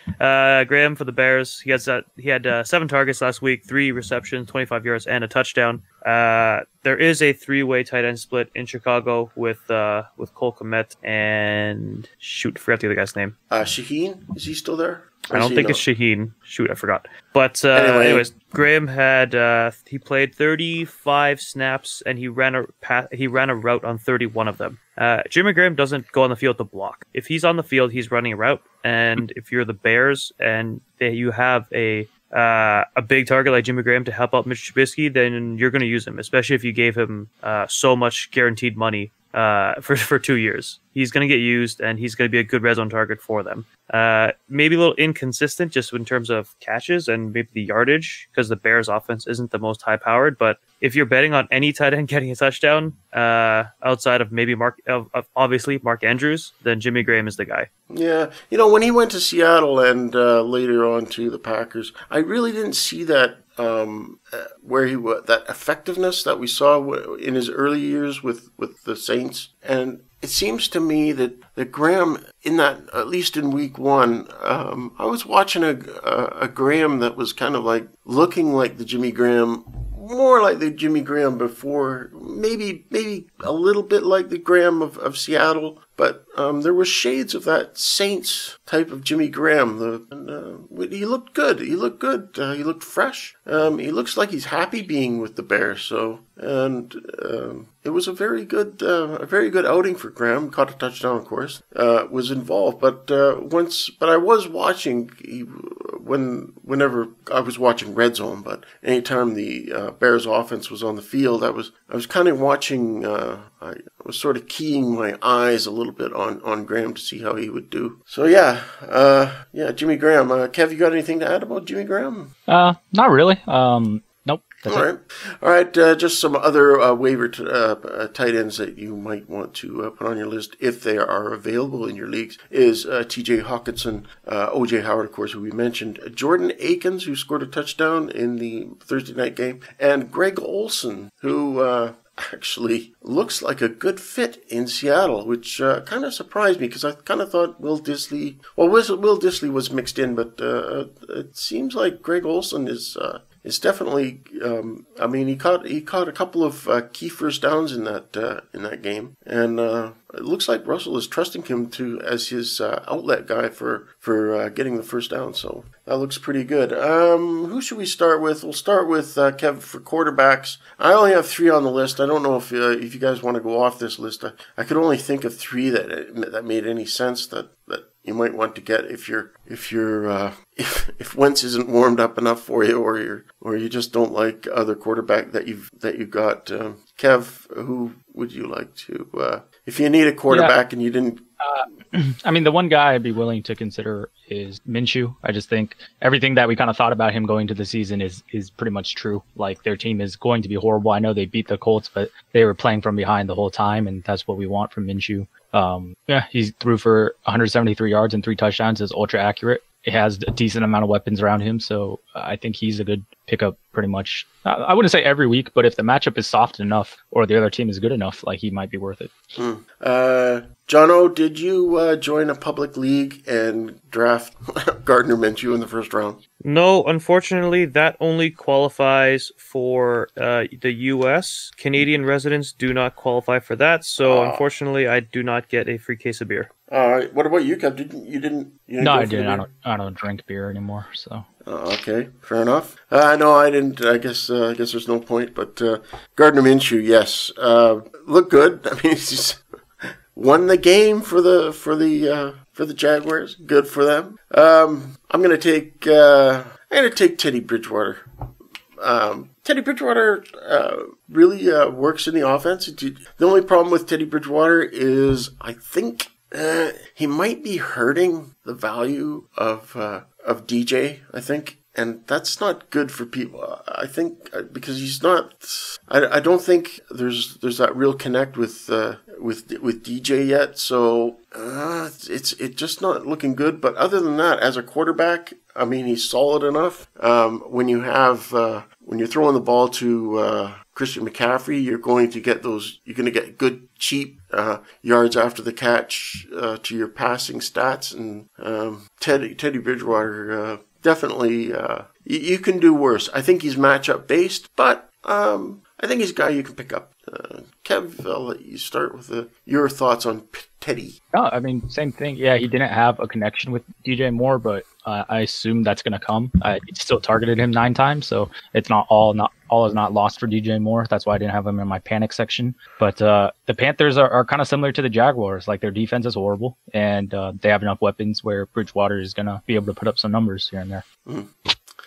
Uh, Graham for the Bears. He has that. He had uh, seven targets last week, three receptions, 25 yards, and a touchdown. Uh, there is a three-way tight end split in Chicago with uh, with Cole Kmet and shoot, forgot the other guy's name. Uh, Shaheen, is he still there? I don't think it's Shaheen. Shoot, I forgot. But uh, Anyway. anyways, Graham had uh, he played 35 snaps and he ran a pa- he ran a route on 31 of them. Uh, Jimmy Graham doesn't go on the field to block. If he's on the field, he's running a route. And if you're the Bears and they, you have a uh, a big target like Jimmy Graham to help out Mitch Trubisky, then you're going to use him, especially if you gave him uh, so much guaranteed money uh, for for two years. He's going to get used, and he's going to be a good red zone target for them. Uh, maybe a little inconsistent just in terms of catches and maybe the yardage because the Bears' offense isn't the most high powered. But if you're betting on any tight end getting a touchdown uh, outside of maybe Mark, of, of obviously Mark Andrews, then Jimmy Graham is the guy. Yeah, you know when he went to Seattle and uh, later on to the Packers, I really didn't see that um, uh, where he was, that effectiveness that we saw in his early years with with the Saints, and it seems to me that that Graham in that at least in Week One, um, I was watching a, a a Graham that was kind of like looking like the Jimmy Graham more like the Jimmy Graham before, maybe maybe a little bit like the Graham of, of Seattle, but um, there were shades of that Saints type of Jimmy Graham. The uh, he looked good. He looked good. Uh, he looked fresh. Um, he looks like he's happy being with the Bears. So and um, it was a very good uh, a very good outing for Graham. Caught a touchdown, of course. Uh, was involved, but uh, once but I was watching. He, when whenever I was watching Red Zone, but anytime the uh, Bears offense was on the field, I was I was kind of watching. Uh, I was sort of keying my eyes a little bit on on Graham to see how he would do. So yeah, uh, yeah, Jimmy Graham. Uh, Kev, you got anything to add about Jimmy Graham? Uh, not really. Um, nope. All it. right, all right. Uh, just some other uh, waiver t- uh, uh, tight ends that you might want to uh, put on your list if they are available in your leagues is uh, T.J. Hockenson, uh, O.J. Howard, of course, who we mentioned, Jordan Akins, who scored a touchdown in the Thursday night game, and Greg Olsen, who. Uh, Actually, looks like a good fit in Seattle, which uh, kind of surprised me because I kind of thought Will Dissly. Well, Will Will Dissly was mixed in, but uh, it seems like Greg Olsen is uh, is definitely. Um, I mean, he caught he caught a couple of uh, key first downs in that uh, in that game, and uh, it looks like Russell is trusting him to as his uh, outlet guy for for uh, getting the first down. So that looks pretty good. Um, who should we start with? We'll start with uh, Kev for quarterbacks. I only have three on the list. I don't know if if you guys want to go off this list. I, I could only think of three that that made any sense that that you might want to get if you're if you're uh, if if Wentz isn't warmed up enough for you, or you or you just don't like other quarterback that you've that you got. Um, Kev, who would you like to? Uh, if you need a quarterback and you didn't, I mean, the one guy I'd be willing to consider is Minshew. I just think everything that we kind of thought about him going to the season is is pretty much true. Like their team is going to be horrible. I know they beat the Colts, but they were playing from behind the whole time, and that's what we want from Minshew. Um, yeah, he threw for 173 yards and three touchdowns. Is ultra accurate. He has a decent amount of weapons around him, so I think he's a good pickup pretty much. I I wouldn't say every week, but if the matchup is soft enough or the other team is good enough, like he might be worth it. uh, Jono, did you uh, join a public league and draft Gardner Minshew in the first round? No, unfortunately, that only qualifies for uh, the U.S. Canadian residents do not qualify for that, so Ah. unfortunately, I do not get a free case of beer. All right. What about you, Kev? Didn't you didn't? You didn't No, I didn't. I don't. I don't drink beer anymore. So Oh, okay, fair enough. Uh, no, I didn't. I guess. Uh, I guess there's no point. But uh, Gardner Minshew, yes, uh, look good. I mean, he's won the game for the for the uh, for the Jaguars. Good for them. Um, I'm gonna take. Uh, I'm gonna take Teddy Bridgewater. Um, Teddy Bridgewater uh, really uh, works in the offense. The only problem with Teddy Bridgewater is, I think uh, he might be hurting the value of uh, of DJ. I think, and that's not good for people. I think uh, because he's not. I, I don't think there's there's that real connect with uh, with with DJ yet. So uh, it's it's just not looking good. But other than that, as a quarterback, I mean, he's solid enough. Um, when you have uh, when you're throwing the ball to uh, Christian McCaffrey, you're going to get those. You're going to get good, cheap uh, yards after the catch uh, to your passing stats. And um, Teddy Teddy Bridgewater uh, definitely. Uh, y- you can do worse. I think he's matchup based, but Um, I think he's a guy you can pick up. Uh, Kev, I'll let you start with the, your thoughts on P- Teddy. No, I mean same thing. Yeah, he didn't have a connection with DJ Moore, but uh, I assume that's going to come. I still targeted him nine times, so it's not all not all is not lost for DJ Moore. That's why I didn't have him in my panic section. But uh, the Panthers are, are kind of similar to the Jaguars. Like their defense is horrible, and uh, they have enough weapons where Bridgewater is going to be able to put up some numbers here and there.